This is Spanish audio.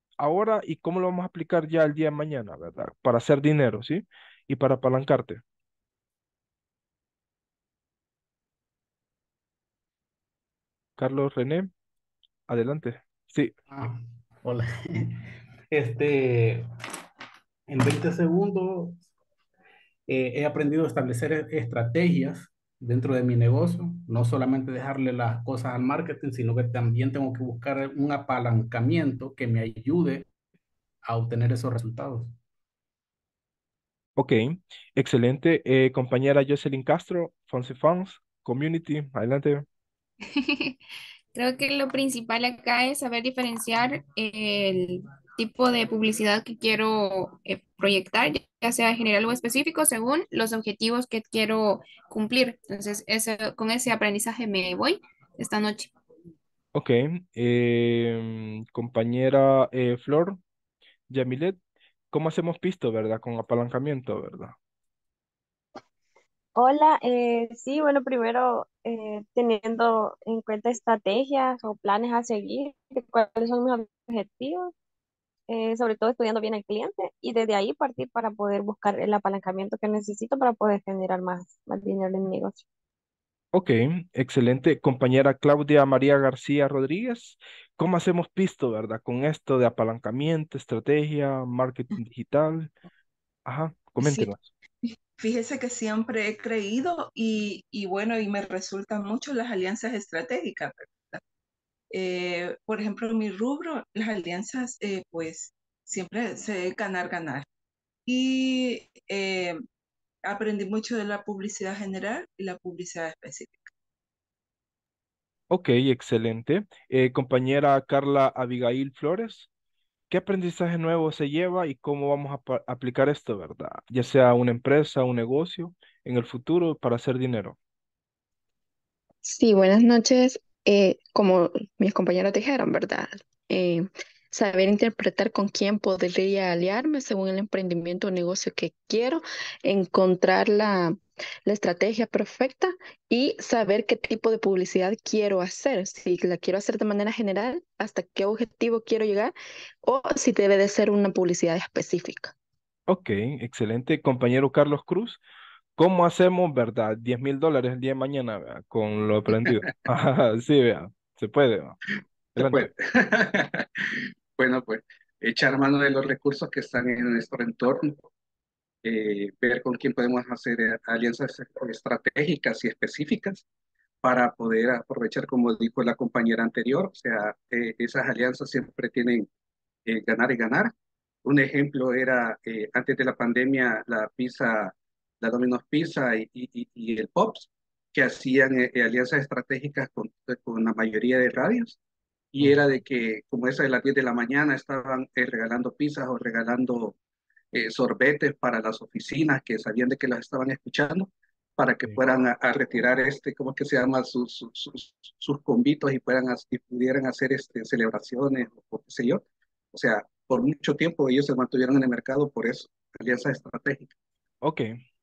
ahora y cómo lo vamos a aplicar ya el día de mañana, ¿verdad? Para hacer dinero, ¿sí? Y para apalancarte. Carlos René, adelante. Sí. Ah, hola. Este, en 20 segundos eh, he aprendido a establecer e- estrategias dentro de mi negocio, no solamente dejarle las cosas al marketing, sino que también tengo que buscar un apalancamiento que me ayude a obtener esos resultados. Ok, excelente. Eh, compañera Jocelyn Castro, Fonse Funds, Community, adelante. Creo que lo principal acá es saber diferenciar el tipo de publicidad que quiero eh, proyectar, ya sea generar algo específico según los objetivos que quiero cumplir. Entonces, eso, con ese aprendizaje me voy esta noche. Ok, em, compañera eh, Flor, Yamilet, ¿cómo hacemos pisto, verdad? Con apalancamiento, ¿verdad? Hola, eh, sí, bueno, primero eh, teniendo en cuenta estrategias o planes a seguir, cuáles son mis objetivos, eh, sobre todo estudiando bien al cliente y desde ahí partir para poder buscar el apalancamiento que necesito para poder generar más, más dinero en mi negocio. Ok, excelente. Compañera Claudia María García Rodríguez, ¿cómo hacemos pisto, verdad? Con esto de apalancamiento, estrategia, marketing digital. Ajá, Sí, coméntenos. fíjese que siempre he creído y, y bueno, y me resultan mucho las alianzas estratégicas, ¿verdad? Eh, por ejemplo, en mi rubro, las alianzas, eh, pues siempre se ganar, ganar. Y eh, aprendí mucho de la publicidad general y la publicidad específica. Ok, excelente. Eh, compañera Carla Abigail Flores, ¿qué aprendizaje nuevo se lleva y cómo vamos a aplicar esto, verdad? Ya sea una empresa, un negocio, en el futuro para hacer dinero. Sí, buenas noches. Eh, como mis compañeros dijeron, ¿verdad? Eh, saber interpretar con quién podría aliarme según el emprendimiento o negocio que quiero, encontrar la, la estrategia perfecta y saber qué tipo de publicidad quiero hacer. Si la quiero hacer de manera general, hasta qué objetivo quiero llegar o si debe de ser una publicidad específica. Ok, excelente. Compañero Carlos Cruz, ¿cómo hacemos, verdad? 10 mil dólares el día de mañana, con lo aprendido. Sí, vea, se puede. Puede. Bueno, pues echar mano de los recursos que están en nuestro entorno, eh, ver con quién podemos hacer eh, alianzas estratégicas y específicas para poder aprovechar, como dijo la compañera anterior, o sea, eh, esas alianzas siempre tienen eh, ganar y ganar. Un ejemplo era eh, antes de la pandemia la pizza, la Domino's Pizza y, y, y el Pops, que hacían eh, alianzas estratégicas con, con la mayoría de radios y era de que como esa de las 10 de la mañana estaban eh, regalando pizzas o regalando eh, sorbetes para las oficinas que sabían de que las estaban escuchando para que Sí. fueran a, a retirar este, ¿cómo es que se llama? Sus, sus, sus, sus convitos y, puedan, y pudieran hacer este, celebraciones o, o qué sé yo. O sea, por mucho tiempo ellos se mantuvieron en el mercado por eso, alianza estratégica. Ok,